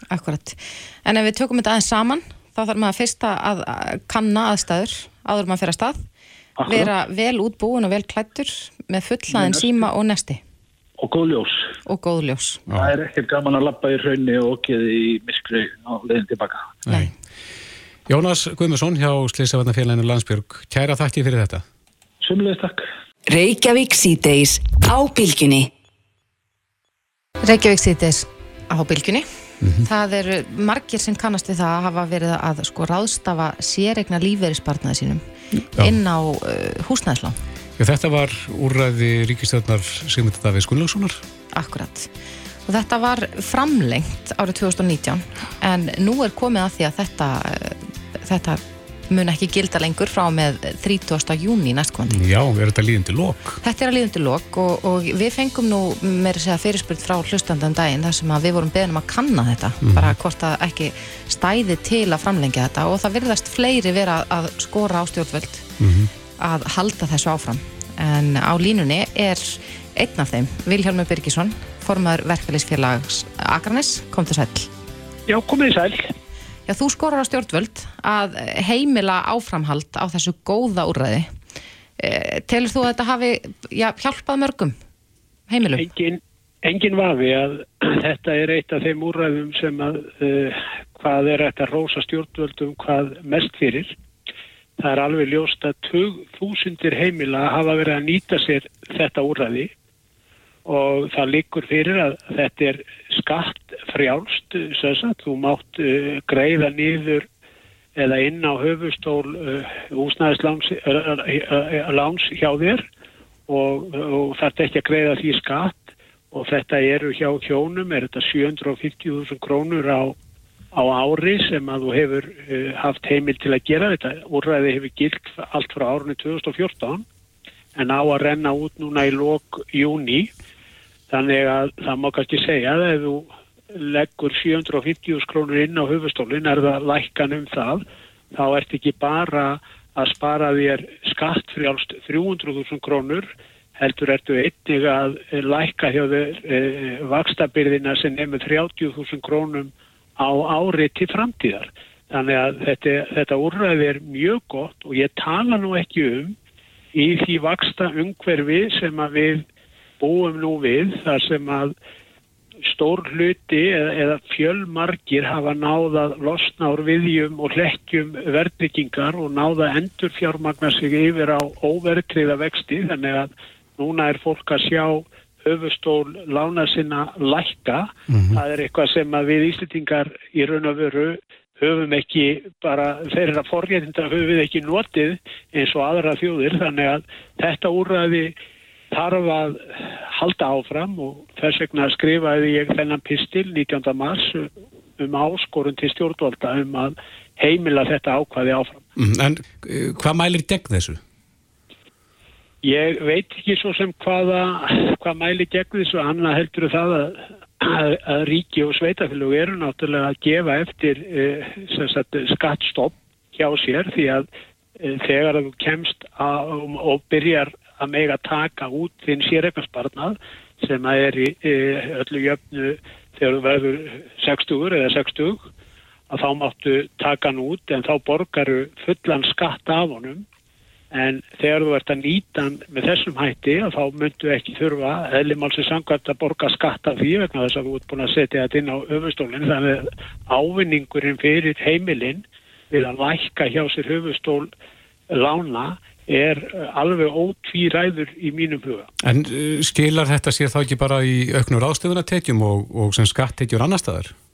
Akkurat, en ef við tökum þetta aðeins saman þá þarf maður fyrst að kanna aðstæður áður maður fyrir að stað Akkurat. vera vel útbúin og vel klættur með fullaðin síma og nesti. Og góð ljós. Og góð ljós. Það er ekkert gaman að lappa í raunni og okkiði í miskri á leiðin tilbaka. Nei. Jónas Guðmusson hjá Sliðsavarnafélaginu Landsbjörg. Kæra þakki fyrir þetta. Sumlega takk. Reykjavík síðdeis á bylginni Reykjavík síðdeis á bylginni Mm -hmm. Það eru margir sem kannast við það að hafa verið að sko ráðstafa séregna lífeyrispartnaði sínum. Inn á uh, húsnæðslán. Já, þetta var úrræði ríkistjórnar Sigmund Davíð Gunnlaugssonar. Akkurat. Og þetta var framlengt árið 2019 en nú er komið að því að þetta, uh, þetta mun ekki gilda lengur frá með 30. júni næstkomandi. Já, er þetta líðandi lók? Þetta er að líðandi lók og, og við fengum nú með þess að fyrirspurt frá hlustandan daginn þar sem við vorum beðnum að kanna þetta mm. bara hvort að ekki stæði til að framlengja þetta og það virðast fleiri vera að skora á stjórnvöld mm -hmm. að halda þessu áfram en á línunni er einn af þeim, Vilhelmur Birgisson formadur verkefælisfélags Akranis, kom til sæl Já, komið í sæl Já, þú skorar á stjórnvöld að heimila áframhald á þessu góða úrræði. E, telur þú að þetta hafi já, hjálpað mörgum heimilum? Engin, engin vafi að þetta er eitt af þeim úrræðum sem að uh, hvað er þetta rosa stjórnvöldum hvað mest fyrir. Það er alveg ljóst að þúsundir heimila hafa verið að nýta sér þetta úrræði og það likur fyrir að þetta er skatt frjálst þú mátt uh, greiða nýður eða inn á höfustól uh, úsnæðisláns uh, hjá þér. Og, og þetta ekki að greiða því skatt. Og þetta eru hjá hjónum er þetta 750.000 krónur á, á ári sem að þú hefur haft heimil til að gera. Þetta úrræði hefur gilt allt frá árunni 2014 en á að renna út núna í lok júni þannig að það má kannski segja að ef þú leggur 750 krónur inn á höfustólinn er það lækkan um það þá ert ekki bara að spara þér skattfrjálst 300.000 krónur heldur ertu einnig að lækka hjá þér e, vakstabyrðina sem nefnir 30.000 krónum á ári til framtíðar. Þannig að þetta, þetta úrræði er mjög gott og ég tala nú ekki um í því vaksta umhverfi sem að við búum nú við þar sem að stór hluti eða, eða fjölmarkir hafa náðað losna úr viðjum og hlekkjum verðbyggingar og náða endur fjármagnar sig yfir á óverðtriða vexti þannig að núna er fólk að sjá höfustól lána sinna lækka. Mm -hmm. Það er eitthvað sem að við Íslitingar í raun og veru höfum ekki bara, þeirra forréttinda höfum við ekki notið eins og aðra þjóðir þannig að þetta úrraði þarf að halda áfram og þess vegna skrifaði ég þennan pistil 19. mars um áskorun til stjórnvalda um að heimila þetta ákvaði áfram. Mm, en uh, hvað mælir gegn þessu? Ég veit ekki svo sem hvaða, hvað mæli gegn þessu, annað heldur það að, að, að ríki og sveitafélug eru náttúrulega að gefa eftir eh, sagt, skattstopp hjá sér því að eh, þegar þú kemst að, og byrjar að mega taka út þinn sérreiknarsparnað sem að er í öllu jöfnu þegar þú verður 60 eða 60 að þá máttu taka hann út en þá borgaru fullan skatt af honum. En þegar þú ert að nýta með þessum hætti að þá myndu ekki þurfa eðlimálsins sangvært að borga skatta því vegna þess að þú ert búin að setja þetta inn á höfustólinn þannig að ávinningurinn fyrir heimilinn við að lækka hjá sér höfustól lána er alveg ótvíræður í mínum huga. En uh, skilar þetta sér þá ekki bara í auknur ástöðunatekjum og, og sem skattekjur annar staðar?